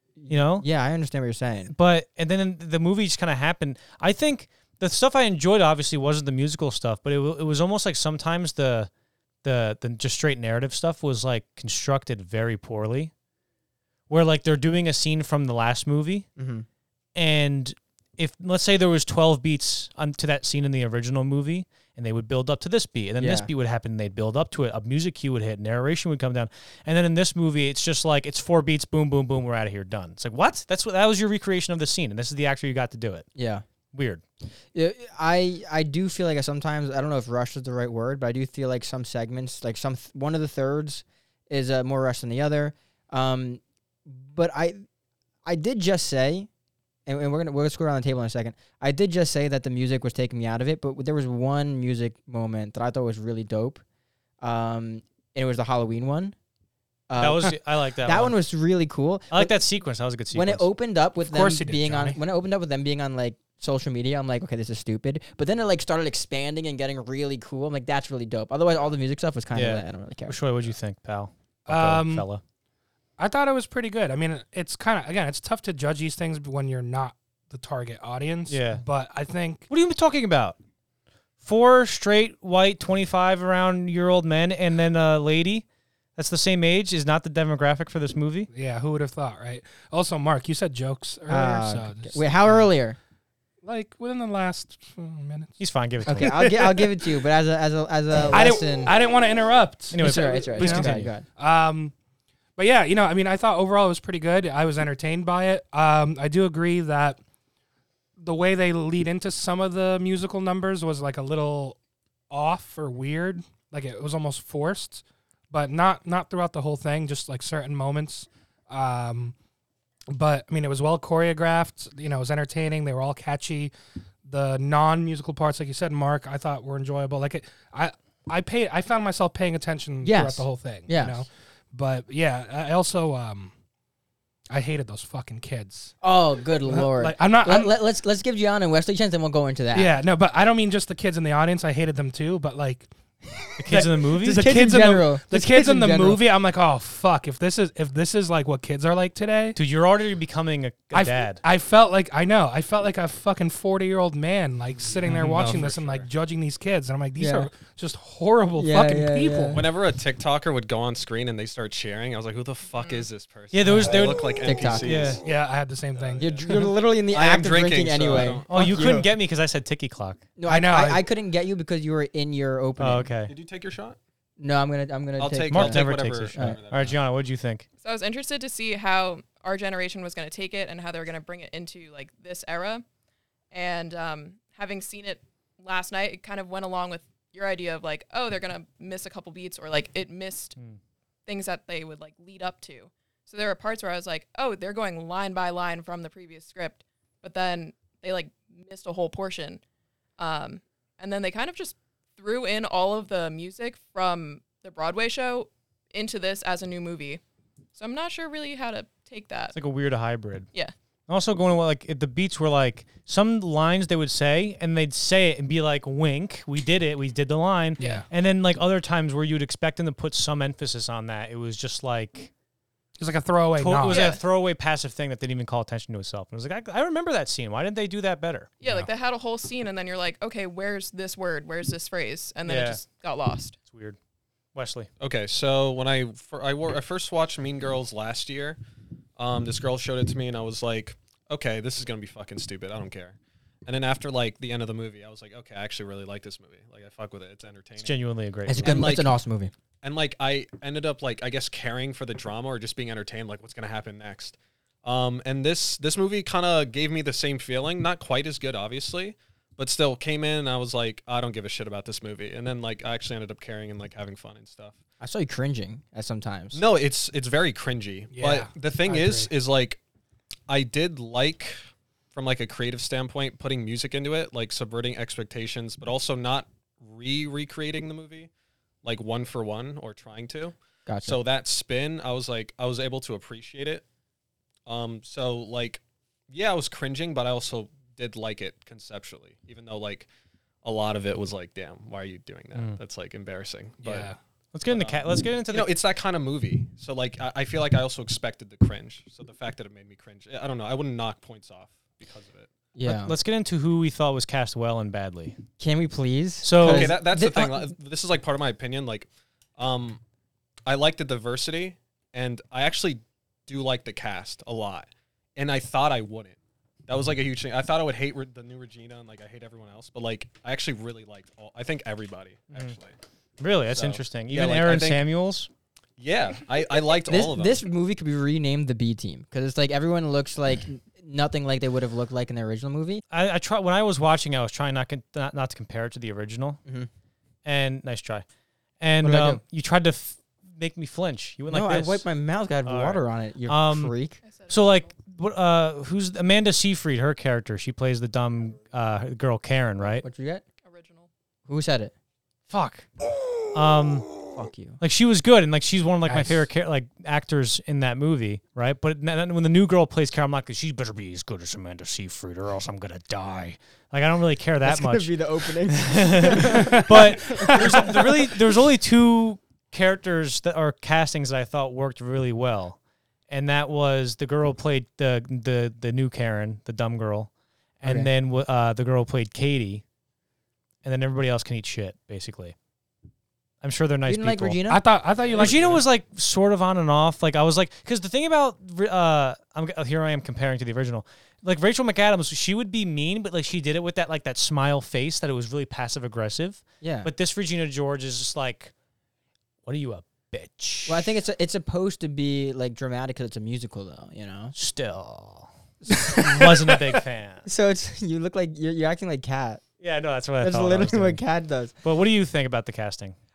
You know. yeah, I understand what you're saying. But and then the movie just kind of happened. I think the stuff I enjoyed obviously wasn't the musical stuff, but it, wa- it was almost like sometimes the the the just straight narrative stuff was like constructed very poorly, where like they're doing a scene from the last movie Mm-hmm. and if let's say there was 12 beats on to that scene in the original movie and they would build up to this beat and then this Yeah. beat would happen and they'd build up to it a music cue would hit narration would come down and then in this movie it's just like it's four beats boom boom boom we're out of here done it's like what that's what that was your recreation of the scene and this is the actor you got to do it Yeah. weird Yeah, I I do feel like I sometimes I don't know if rush is the right word, but I do feel like some segments, like some th- one of the thirds, is uh, more rush than the other. Um, but I I did just say, and, and we're gonna we'll score around the table in a second. I did just say that the music was taking me out of it, but there was one music moment that I thought was really dope. Um, and it was the Halloween one. Uh, that was i like that, that one was really cool. i like that sequence that was a good sequence when it opened up with Of them course you did, being on Johnny. when it opened up with them being on like social media, I'm like, okay, this is stupid. But then it like started expanding and getting really cool. I'm like, that's really dope. Otherwise, all the music stuff was kind of Yeah. like, I don't really care. Shoy, what'd you think pal Um, fella I thought it was pretty good. I mean, it's kind of again, it's tough to judge these things when you're not the target audience. Yeah. But I think what are you talking about four straight white 25 around year old men and then a lady that's the same age is not the demographic for this movie yeah, who would have thought, right? Also, Mark, you said jokes earlier. Uh, so wait, how earlier? like within the last uh, minutes. He's fine. Give it to Okay, him. I'll, gi- I'll give it to you, but as a as a as a I lesson, didn't. I didn't want to interrupt. Anyway, it's all right. It's all right. Please it's all continue. right, go ahead. Um, but yeah, you know, I mean, I thought overall it was pretty good. I was entertained by it. Um, I do agree that the way they lead into some of the musical numbers was like a little off or weird. Like it was almost forced, but not not throughout the whole thing. Just like certain moments. Um, but I mean, it was well choreographed. You know, it was entertaining. They were all catchy. The non-musical parts, like you said, Mark, I thought were enjoyable. Like it, I, I paid. I found myself paying attention throughout Yes. the whole thing. Yes. You know, but yeah, I I also um, I hated those fucking kids. Oh, good lord! Like I'm not. let, I'm- let, us let's give Gianna and Wesley a chance, and we'll go into that. yeah, no, but I don't mean just the kids in the audience. I hated them too. But like The kids in the movie. the kids in kids in general. the the Just kids in the general. movie, I'm like, oh fuck! If this is if this is like what kids are like today, Dude, you're already becoming a, a I f- dad. I felt like I know. I felt like a fucking forty year old man, like sitting there Mhm. No, watching for this and like judging these kids, and I'm like, these Yeah. are just horrible Yeah, fucking yeah, people. yeah. Whenever a TikToker would go on screen and they start sharing, I was like, "Who the fuck is this person?" Yeah, there was- they there- look like TikTok. NPCs. Yeah. Yeah, I had the same Uh, thing. You're, dr- you're literally in the I am act of drinking, drinking, so I anyway. don't- Oh, you Fuck couldn't get me because I said Tiki Clock. No, I know, I, I- I couldn't get you because you were in your opening. Oh, okay. Did you take your shot? No, I'm gonna I'm gonna I'll take. Mark I'll take never whatever, takes a shot. whatever that All right, is. Gianna, what'd you think? So I was interested to see how our generation was going to take it and how they were going to bring it into like this era. And um, having seen it last night, it kind of went along with your idea of like, oh, they're going to miss a couple beats or like it missed Mm. things that they would like lead up to. So there were parts where I was like, oh, they're going line by line from the previous script, but then they like missed a whole portion. Um, and then they kind of just threw in all of the music from the Broadway show into this as a new movie. So I'm not sure really how to take that. It's like a weird hybrid. Yeah. Also going to like if the beats were like some lines they would say and they'd say it and be like wink we did it we did the line Yeah. and then like other times where you'd expect them to put some emphasis on that it was just like It was like a throwaway. to- it nod. was Yeah. a throwaway passive thing that didn't even call attention to itself and it was like I, I remember that scene why didn't they do that better Yeah, like they had a whole scene, and then you're like, okay, where's this word? Where's this phrase? And then Yeah. it just got lost. it's weird Wesley Okay, so when I fir- I, wor- I first watched Mean Girls last year, um, this girl showed it to me and I was like, okay, this is gonna be fucking stupid. I don't care. And then after like the end of the movie, I was like, okay, I actually really like this movie. Like I fuck with it. It's entertaining. it's genuinely a great It's a movie. good. And, it's an like- awesome movie. and like I ended up like I guess caring for the drama or just being entertained. Like what's gonna happen next? Um, and this this movie kind of gave me the same feeling. Not quite as good, obviously, but still came in and I was like, I don't give a shit about this movie. And then like I actually ended up caring and like having fun and stuff. I saw you cringing at sometimes. No, it's it's very cringy. Yeah, but the thing I is, is like I did like from like a creative standpoint putting music into it, like subverting expectations, but also not re recreating the movie like one for one or trying to. gotcha. So that spin, I was like I was able to appreciate it. Um so like yeah, I was cringing, but I also did like it conceptually, even though like a lot of it was like, damn, why are you doing that? Mm. That's like embarrassing. But yeah. let's get into cat let's get into you the know, it's that kind of movie. So like, I, I feel like I also expected the cringe. So the fact that it made me cringe, eh, I don't know. I wouldn't knock points off because of it. yeah. let, us get into who we thought was cast well and badly Can we please? So- Okay, Is- 'Cause that, that's thi- the thing. uh, like, this is like part of my opinion. Like, um, I like the diversity, and I actually do like the cast a lot. And I thought I wouldn't. That was like a huge thing. I thought I would hate re- the new Regina and like I hate everyone else, but like I actually really liked all. I think everybody actually. really that's So, interesting yeah, even like, I Aaron think- Samuels Yeah, I, I liked this all of them. this movie could be renamed the B Team because it's like everyone looks like n- nothing like they would have looked like in the original movie. I, I try when I was watching, I was trying not con- not, not to compare it to the original. Mhm. And nice try. And What did I um, you tried to f- make me flinch. You went no, like I this. wiped my mouth. I had All water on it. You Um, freak. so like, what? Uh, who's Amanda Seyfried? Her character. She plays the dumb uh, girl Karen, right? What you get? original. Who said it? Fuck. Um, Fuck you. like she was good, and like she's one of like my Nice. favorite char- like actors in that movie, right? But n- n- when the new girl plays Karen, I'm like, she better be as good as Amanda Seyfried, or else I'm gonna die. Like I don't really care that much. be the opening. but there's there really there's only two characters that are castings that I thought worked really well, and that was the girl who played the the the new Karen, the dumb girl, and Okay. then then uh, the girl who played Katie, and then everybody else can eat shit basically. I'm sure they're nice you didn't like people. Regina? I thought I thought you liked Regina was like sort of on and off. Like I was like, because the thing about uh, I'm here I am comparing to the original. Like Rachel McAdams, she would be mean, but like she did it with that like that smile face that it was really passive aggressive. yeah. But this Regina George is just like, what are you a bitch? well, I think it's it's supposed to be like dramatic because it's a musical, though. You know. still wasn't a big fan. So it's you look like you're, you're acting like Cat. Yeah, no, that's what I That's thought. I was literally doing. what Cat does. but what do you think about the casting?